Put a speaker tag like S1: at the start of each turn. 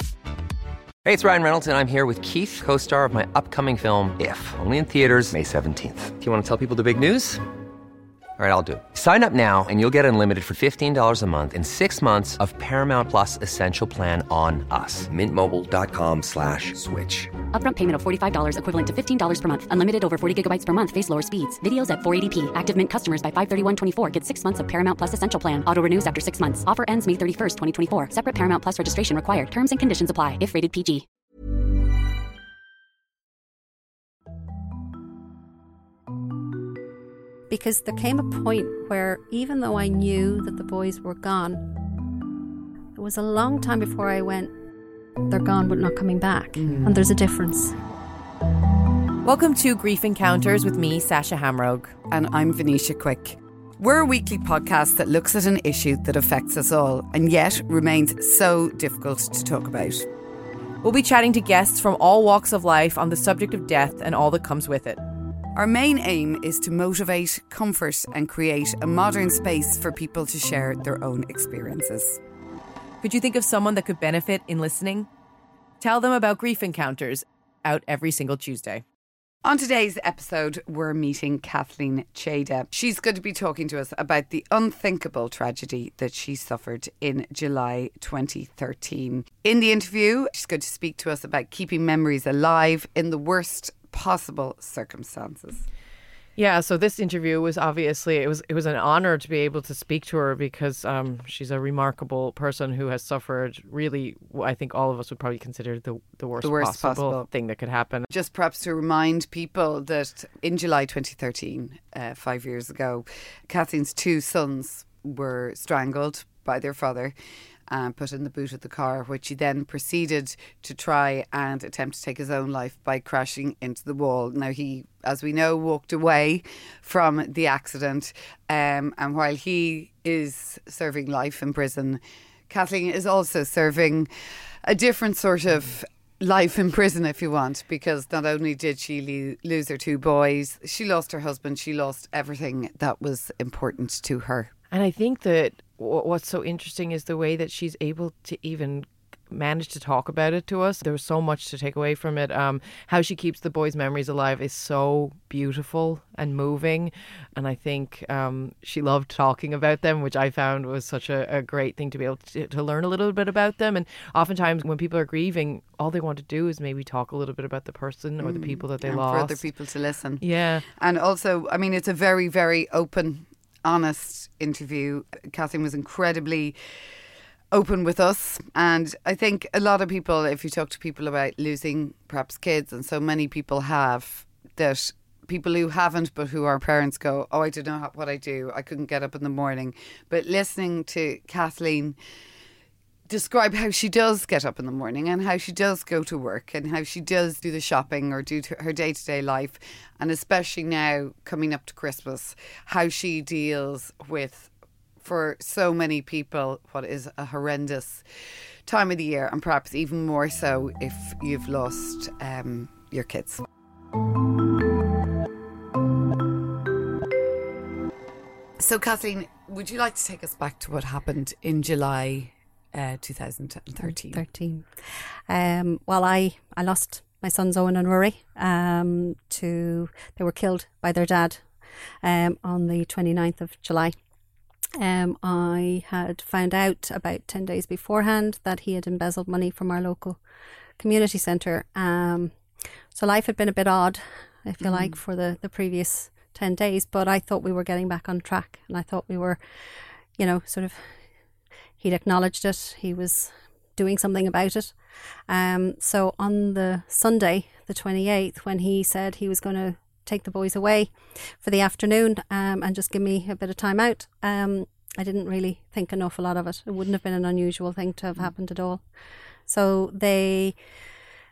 S1: Hey, it's Ryan Reynolds, and I'm here with Keith, co star of my upcoming film, If, only in theaters, May 17th. Do you want to tell people the big news? All right, I'll do. Sign up now and you'll get unlimited for $15 a month and six months of Paramount Plus Essential Plan on us. Mintmobile.com slash switch.
S2: Upfront payment of $45 equivalent to $15 per month. Unlimited over 40 gigabytes per month. Face lower speeds. Videos at 480p. Active Mint customers by 531.24 get six months of Paramount Plus Essential Plan. Auto renews after six months. Offer ends May 31st, 2024. Separate Paramount Plus registration required. Terms and conditions apply if rated PG.
S3: Because there came a point where even though I knew that the boys were gone, it was a long time before I went, they're gone but not coming back. And there's a difference.
S4: Welcome to Grief Encounters with me, Sasha Hamrogue.
S5: And I'm Venetia Quick. We're a weekly podcast that looks at an issue that affects us all and yet remains so difficult to talk about.
S4: We'll be chatting to guests from all walks of life on the subject of death and all that comes with it.
S5: Our main aim is to motivate, comfort, and create a modern space for people to share their own experiences.
S4: Could you think of someone that could benefit in listening? Tell them about Grief Encounters, out every single Tuesday.
S5: On today's episode, we're meeting Kathleen Chada. She's going to be talking to us about the unthinkable tragedy that she suffered in July 2013. In the interview, she's going to speak to us about keeping memories alive in the worst possible circumstances.
S4: Yeah, so this interview was obviously it was it was an honor to be able to speak to her because um, she's a remarkable person who has suffered really I think all of us would probably consider the the worst,
S5: The worst
S4: possible,
S5: possible.
S4: thing that could happen.
S5: Just perhaps to remind people that in July 2013, uh, five years ago, Kathleen's two sons were strangled by their father and put in the boot of the car, which he then proceeded to try and attempt to take his own life by crashing into the wall. Now, he, as we know, walked away from the accident, um, and while he is serving life in prison, Kathleen is also serving a different sort of life in prison, if you want, because not only did she le- lose her two boys, she lost her husband, she lost everything that was important to her.
S4: And I think that what's so interesting is the way that she's able to even manage to talk about it to us. There's so much to take away from it. Um, how she keeps the boys' memories alive is so beautiful and moving. And I think um, she loved talking about them, which I found was such a, a great thing to be able to, to learn a little bit about them. And oftentimes, when people are grieving, all they want to do is maybe talk a little bit about the person or the people that they lost.
S5: for other people to listen.
S4: Yeah.
S5: And also, I mean, it's a very, very open, honest interview. Kathleen was incredibly open with us. And I think a lot of people, if you talk to people about losing perhaps kids, and so many people have, that people who haven't but who are parents go, Oh, I don't know what I do. I couldn't get up in the morning. But listening to Kathleen describe how she does get up in the morning and how she does go to work and how she does do the shopping or do her day to day life. And especially now coming up to Christmas, how she deals with, for so many people, what is a horrendous time of the year, and perhaps even more so if you've lost um, your kids. So, Kathleen, would you like to take us back to what happened in July uh, 2013?
S3: 13. Um, well, I, I lost my sons Owen and Rory um, to, they were killed by their dad um, on the 29th of July. Um, I had found out about 10 days beforehand that he had embezzled money from our local community centre. Um, so life had been a bit odd, if you like, for the, the previous 10 days, but I thought we were getting back on track and I thought we were, you know, sort of, he'd acknowledged it, he was doing something about it. Um, so on the Sunday, the 28th, when he said he was going to take the boys away for the afternoon um, and just give me a bit of time out, um, I didn't really think an awful lot of it. It wouldn't have been an unusual thing to have happened at all. So they